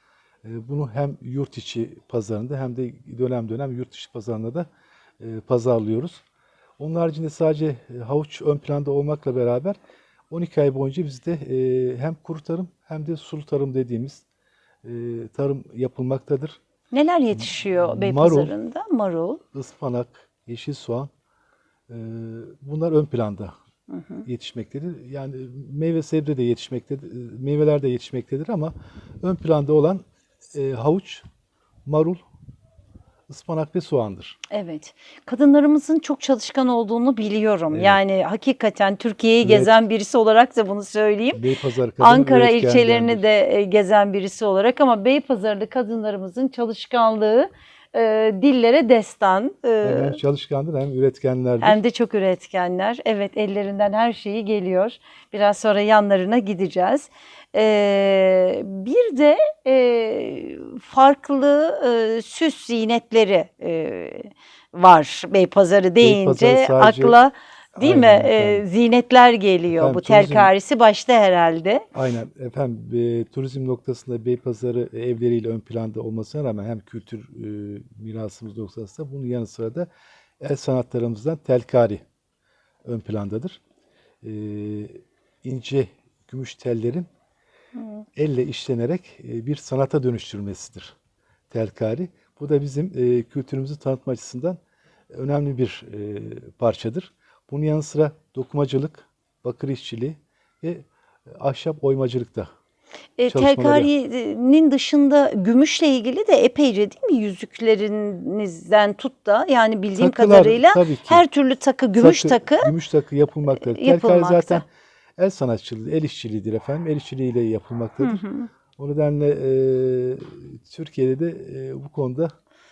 E, bunu hem yurt içi pazarında hem de dönem dönem yurt dışı pazarında da e, pazarlıyoruz. Onun haricinde sadece e, havuç ön planda olmakla beraber 12 ay boyunca bizde hem kuru tarım hem de sulu tarım dediğimiz tarım yapılmaktadır. Neler yetişiyor. Beypazarı'nda? Marul. Ispanak, yeşil soğan bunlar ön planda yetişmektedir. Yani meyve sebze de yetişmektedir, meyveler de yetişmektedir ama ön planda olan e, havuç, marul, ıspanak ve soğandır. Evet. Kadınlarımızın çok çalışkan olduğunu biliyorum. Evet. Yani hakikaten Türkiye'yi Evet. gezen birisi olarak da bunu söyleyeyim. Beypazarı kadın Ankara ilçelerini de e, gezen birisi olarak ama Beypazarı'da kadınlarımızın çalışkanlığı e, dillere destan. e, hem çalışkandır hem üretkenlerdir. hem de çok üretkenler. Evet ellerinden her şeyi geliyor. Biraz sonra yanlarına gideceğiz. Ee, bir de e, farklı e, süs zinetleri e, var Beypazarı deyince Beypazarı sadece- akla değil mi Aynen e, efendim. zinetler geliyor. Efendim, Bu turizm- telkarisi başta herhalde. Aynen efendim e, turizm noktasında Beypazarı evleriyle ön planda olmasına rağmen hem kültür e, mirasımız noktasında bunun yanı sıra da el sanatlarımızdan telkari ön plandadır. E, ince gümüş tellerin elle işlenerek e, bir sanata dönüştürmesidir telkari. Bu da bizim e, kültürümüzü tanıtma açısından önemli bir e, parçadır. Bunun yanı sıra dokumacılık, bakır işçiliği ve e, ahşap oymacılık da E, telkarinin dışında gümüşle ilgili de epeyce değil mi yüzüklerinizden tut da yani bildiğim Takılar, kadarıyla her türlü takı gümüş takı Gümüş takı yapılmaktadır. Telkari yapılmakta. zaten el sanatçılığı, el işçiliğidir efendim. El işçiliğiyle yapılmaktadır. O nedenle e, Türkiye'de de e, bu konuda